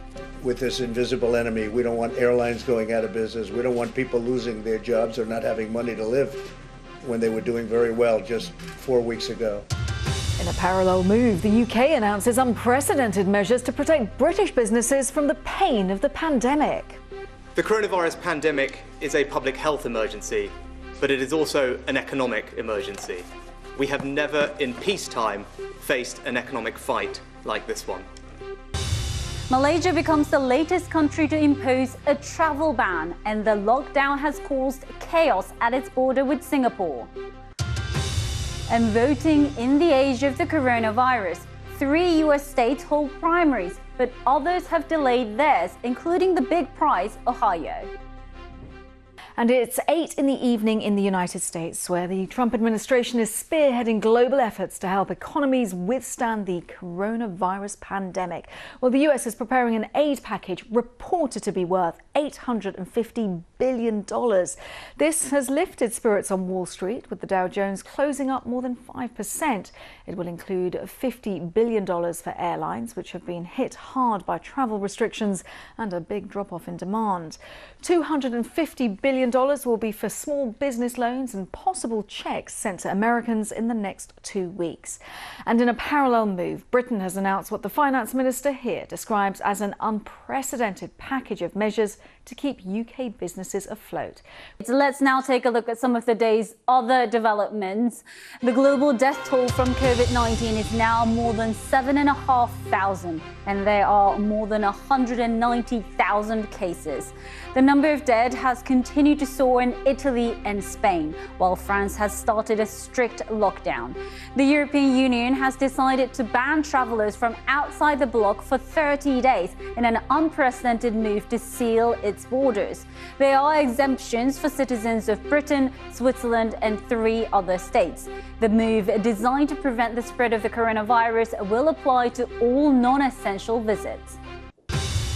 With this invisible enemy, we don't want airlines going out of business. We don't want people losing their jobs or not having money to live when they were doing very well just four weeks ago. In a parallel move, the UK announces unprecedented measures to protect British businesses from the pain of the pandemic. The coronavirus pandemic is a public health emergency, but it is also an economic emergency. We have never in peacetime faced an economic fight like this one. Malaysia becomes the latest country to impose a travel ban, and the lockdown has caused chaos at its border with Singapore. And voting in the age of the coronavirus, three US states hold primaries but others have delayed theirs, including the big prize, Ohio. And it's 8 in the evening in the United States, where the Trump administration is spearheading global efforts to help economies withstand the coronavirus pandemic. Well, the US is preparing an aid package reported to be worth $850 billion. This has lifted spirits on Wall Street, with the Dow Jones closing up more than 5%. It will include $50 billion for airlines, which have been hit hard by travel restrictions and a big drop off in demand. $250 billion will be for small business loans and possible checks sent to Americans in the next two weeks. And in a parallel move, Britain has announced what the finance minister here describes as an unprecedented package of measures to keep UK businesses afloat. Let's now take a look at some of the day's other developments. The global death toll from COVID 19 is now more than 7,500, and there are more than 190,000 cases. The number of dead has continued to soar in Italy and Spain, while France has started a strict lockdown. The European Union has decided to ban travelers from outside the bloc for 30 days in an unprecedented move to seal its borders. There are exemptions for citizens of Britain, Switzerland, and three other states. The move, designed to prevent the spread of the coronavirus, will apply to all non essential visits.